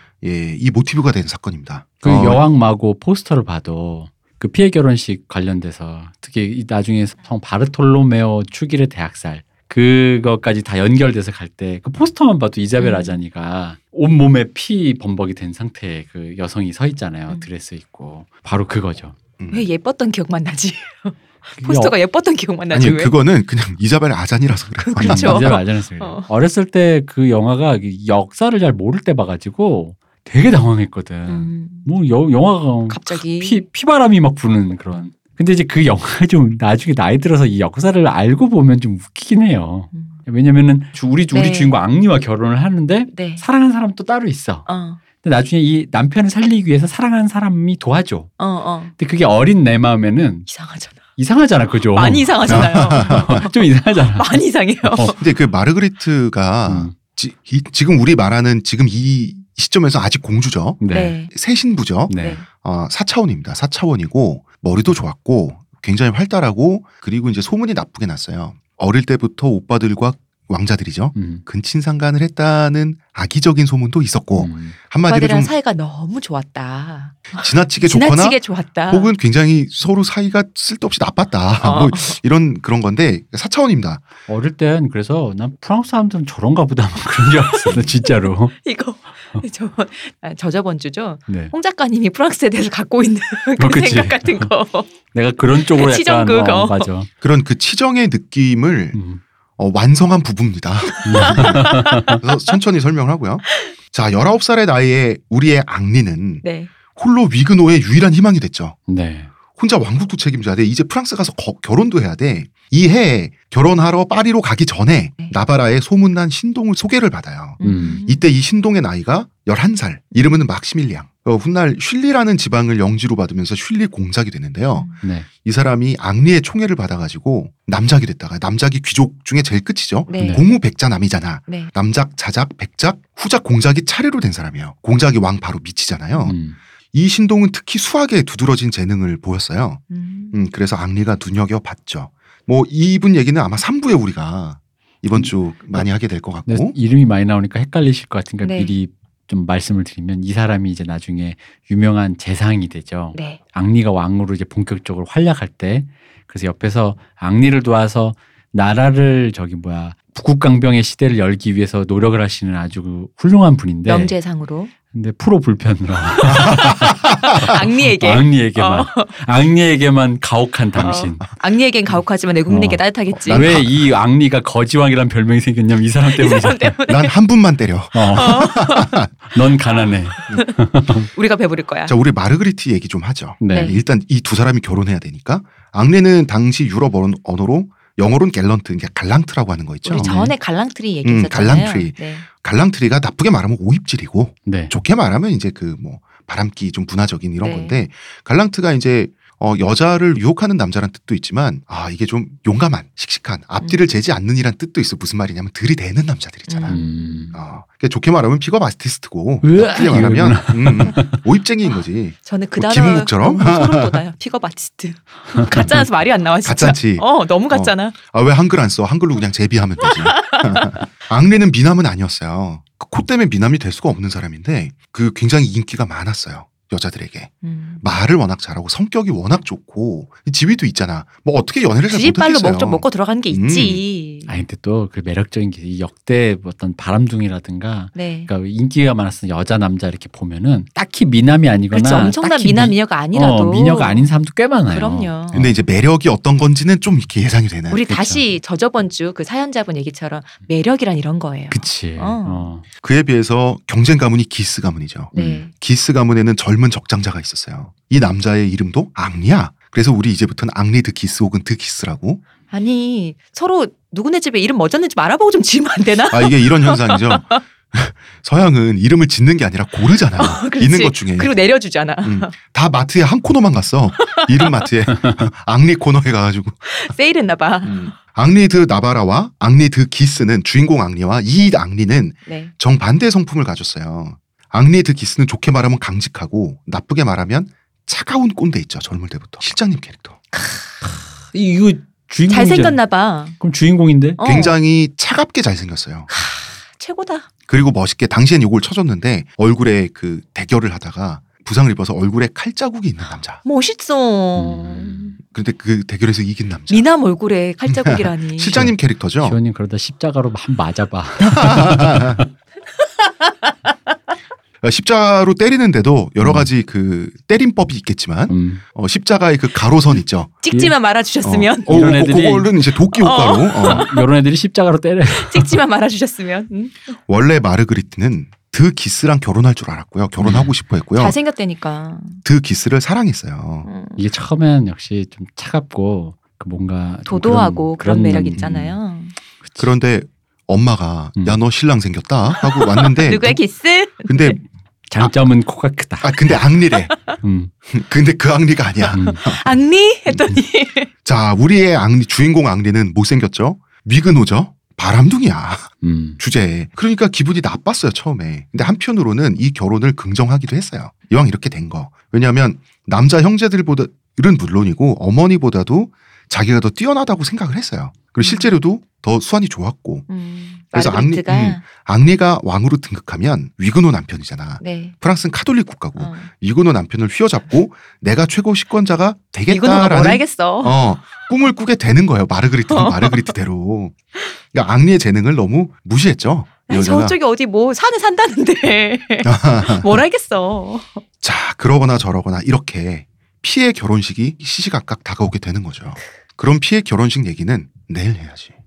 예, 이 모티브가 된 사건입니다. 그 어, 여왕 마고 포스터를 봐도 그 피해 결혼식 관련돼서 특히 이 나중에 성 바르톨로메오 축일의 대학살 그거까지 다 연결돼서 갈 때 그 포스터만 봐도 이자벨 음. 아자니가 온 몸에 피 범벅이 된 상태의 그 여성이 서 있잖아요 음. 드레스 입고 바로 그거죠. 음. 왜 예뻤던 기억만 나지? 그게 포스터가 예뻤던 기억만 나지 아니 왜? 그거는 그냥 이자벨 아잔이라서 그래요. 그렇죠. 이자벨 아자니였어요. 어. 음, 어렸을 때 그 영화가 이 역사를 잘 모를 때 봐가지고 되게 당황했거든. 음, 뭐 여- 영화가 아, 갑자기 피, 피바람이 막 부는 그런. 근데 이제 그 영화 좀 나중에 나이 들어서 이 역사를 알고 보면 좀 웃기긴 해요. 음, 왜냐면은 주- 우리 주- 우리 네. 주인공 악리와 결혼을 하는데 네. 사랑하는 사람 또 따로 있어. 어, 근데 나중에 이 남편을 살리기 위해서 사랑하는 사람이 도와줘. 어, 어. 근데 그게 어린 내 마음에는 이상하잖아. 이상하잖아, 어. 그죠? 많이 이상하잖아요. 좀 이상하잖아. 많이 이상해요. 어. 근데 그 마르그리트가 음, 지, 금 우리 말하는 지금 이 시점에서 아직 공주죠. 네. 새 신부죠. 네. 네. 아, 4차원입니다. 4차원이고 머리도 좋았고 굉장히 활달하고 그리고 이제 소문이 나쁘게 났어요. 어릴 때부터 오빠들과 왕자들이죠. 음, 근친상간을 했다는 악의적인 소문도 있었고 음. 한마디로 오빠들이랑 좀 사이가 너무 좋았다. 지나치게 좋거나 지나치게 좋았다. 혹은 굉장히 서로 사이가 쓸데없이 나빴다. 어. 뭐 이런 그런 건데 4차원입니다. 어릴 땐 그래서 난 프랑스 사람들은 저런가 보다 막 그런 줄 알았어, 진짜로. 이거 저 아, 저저번 주죠. 네. 홍 작가님이 프랑스에 대해서 갖고 있는 그 그치. 생각 같은 거. 내가 그런 쪽으로 그 약간 치정극, 어, 어. 맞아. 그런 그 치정의 느낌을 음. 어, 완성한 부부입니다. 그래서 천천히 설명을 하고요. 자, 19살의 나이에 우리의 앙리는 네. 홀로 위그노의 유일한 희망이 됐죠. 네. 혼자 왕국도 책임져야 돼. 이제 프랑스 가서 거- 결혼도 해야 돼. 이 해에 결혼하러 파리로 가기 전에 네. 나바라의 소문난 신동을 소개를 받아요. 음. 이때 이 신동의 나이가 11살. 이름은 막시밀리앙. 어, 훗날 슐리라는 지방을 영지로 받으면서 슐리 공작이 되는데요. 네. 이 사람이 앙리의 총애를 받아가지고 남작이 됐다가 남작이 귀족 중에 제일 끝이죠. 네. 공우 백자남이잖아. 네. 남작, 자작, 백작, 후작, 공작이 차례로 된 사람이에요. 공작이 왕 바로 밑이잖아요. 음. 이 신동은 특히 수학에 두드러진 재능을 보였어요. 음. 음, 그래서 앙리가 눈여겨봤죠. 뭐 이분 얘기는 아마 3부에 우리가 음. 이번 주 많이 하게 될 것 근데 같고 이름이 많이 나오니까 헷갈리실 것 같으니까 네. 미리 좀 말씀을 드리면 이 사람이 이제 나중에 유명한 재상이 되죠. 네. 앙리가 왕으로 이제 본격적으로 활약할 때 그래서 옆에서 앙리를 도와서 나라를 저기 뭐야 북극강병의 시대를 열기 위해서 노력을 하시는 아주 그 훌륭한 분인데 명제상으로 근데 프로 불편으로 악리에게 어. 어. 앙리에게만 앙리에게만 가혹한 당신 악리에겐 가혹하지만 내 국민에게 어. 따뜻하겠지. 난- 왜 이 앙리가 거지왕이란 별명이 생겼냐면 이 사람 이 때문에 사람 때문에 난 한 분만 때려. 어. 넌 가난해. 우리가 배부를 거야. 자, 우리 마르그리트 얘기 좀 하죠. 네. 그러니까. 네. 일단 이 두 사람이 결혼해야 되니까 앙리는 당시 유럽 언- 언어로 영어로는 갤런트, 그러니까 갈랑트라고 하는 거 있죠. 우리 전에 갈랑트리 얘기했었잖아요. 갈랑트리. 네. 갈랑트리가 나쁘게 말하면 오입질이고 네. 좋게 말하면 이제 그 뭐 바람기 좀 문화적인 이런 네. 건데 갈랑트가 이제 어 여자를 유혹하는 남자란 뜻도 있지만 아 이게 좀 용감한 씩씩한 앞뒤를 재지 않는 이란 뜻도 있어 무슨 말이냐면 들이대는 남자들 있잖아. 음. 음. 어, 그러니까 좋게 말하면 픽업 아티스트고 으아, 나쁘게 말하면 음, 음, 오입쟁이인 거지. 저는 그 뭐 단어 김은국처럼? 너무 소름 돋아요. 픽업 아티스트. 가짜라서 말이 안 나와 진짜. 가짜지. 어 너무 가짜나. 아 왜 한글 안 써? 한글로 그냥 제비하면 되지. 앙리는 미남은 아니었어요. 그 코 때문에 미남이 될 수가 없는 사람인데 그 굉장히 인기가 많았어요 여자들에게. 음. 말을 워낙 잘하고 성격이 워낙 좋고 지위도 있잖아. 뭐 어떻게 연애를 잘 지지빨로 못했겠어요. 먹좀 먹고 들어가는 게 있지. 아니 근데 또 그 매력적인 게 이 역대 뭐 어떤 바람둥이라든가 네. 그러니까 인기가 많았던 여자 남자 이렇게 보면은 딱히 미남이 아니거나 그렇죠. 엄청난 딱히 미남 미- 미녀가 아니라도 어, 미녀가 아닌 사람도 꽤 많아요. 그럼요. 근데 이제 매력이 어떤 건지는 좀 이렇게 예상이 되는. 우리 그렇죠. 다시 저저번 주 그 사연자분 얘기처럼 매력이란 이런 거예요. 그치. 어. 어. 그에 비해서 경쟁 가문이 기스 가문이죠. 음. 네. 기스 가문에는 젊은 적장자가 있었어요. 이 남자의 이름도 앙리야. 그래서 우리 이제부터는 앙리 드 기스 혹은 드 기스라고. 아니 서로 누구네 집에 이름 뭐 졌는지 알아보고 좀 지으면 안 되나? 아 이게 이런 현상이죠. 서양은 이름을 짓는 게 아니라 고르잖아요. 그렇지. 있는 것 중에. 그리고 내려주잖아. 음, 다 마트에 한 코너만 갔어. 이름 마트에. 앙리 코너에 가가지고. 세일했나 봐. 앙리드 나바라와 앙리드 기스는 주인공 앙리와 이 앙리는 네. 정반대 성품을 가졌어요. 앙리드 기스는 좋게 말하면 강직하고 나쁘게 말하면 차가운 꼰대 있죠. 젊을 때부터. 실장님 캐릭터. 이거 주인공 잘생겼나 봐. 그럼 주인공인데? 어, 굉장히 차갑게 잘생겼어요. 최고다. 그리고 멋있게 당시엔 이걸 쳐줬는데 얼굴에 그 대결을 하다가 부상을 입어서 얼굴에 칼자국이 있는 남자. 멋있어. 음. 그런데 그 대결에서 이긴 남자. 미남 얼굴에 칼자국이라니. 실장님 캐릭터죠. 지원님 그러다 십자가로 한 맞아봐. 어, 십자로 때리는데도 여러 가지 그 때림법이 있겠지만 음. 어, 십자가의 그 가로선 있죠. 찍지만 말아주셨으면. 어, 어, 이런 그- 애들이- 그거는 이제 도끼 효과로. 어. 이런 애들이 십자가로 때려. 찍지만 말아주셨으면. 음. 원래 마르그리트는 드 기스랑 결혼할 줄 알았고요. 결혼하고 싶어 했고요. 잘생겼다니까. 드 기스를 사랑했어요. 음. 이게 처음엔 역시 좀 차갑고 그 뭔가 좀 도도하고 그런, 매력 음, 있잖아요. 그런데 엄마가 음. 야 너 신랑 생겼다 하고 왔는데 누구의 기스? 근데 장점은 코가 크다. 아 근데 악리래. 음, 근데 그 악리가 아니야. 음. 악리? 했더니 자 우리의 악리 주인공 악리는 못생겼죠. 미그노죠. 바람둥이야. 음. 주제에. 그러니까 기분이 나빴어요, 처음에. 근데 한편으로는 이 결혼을 긍정하기도 했어요. 이왕 이렇게 된 거. 왜냐하면 남자 형제들보다는 물론이고 어머니보다도 자기가 더 뛰어나다고 생각을 했어요. 그리고 실제로도 더 수완이 좋았고 음, 그래서 마르베트가 악리- 앙리가 왕으로 등극하면 위그노 남편이잖아. 네. 프랑스는 카톨릭 국가고 어. 위그노 남편을 휘어잡고 내가 최고 식권자가 이거는 뭘 되겠다라는 알겠어. 어, 꿈을 꾸게 되는 거예요. 마르그리트는 어. 마르그리트대로. 그러니까 앙리의 재능을 너무 무시했죠. 이 아니, 여자가. 저쪽이 어디 뭐 산에 산다는데 뭘 알겠어. 자, 그러거나 저러거나 이렇게 피해 결혼식이 시시각각 다가오게 되는 거죠. 그럼 피해 결혼식 얘기는 내일 해야지.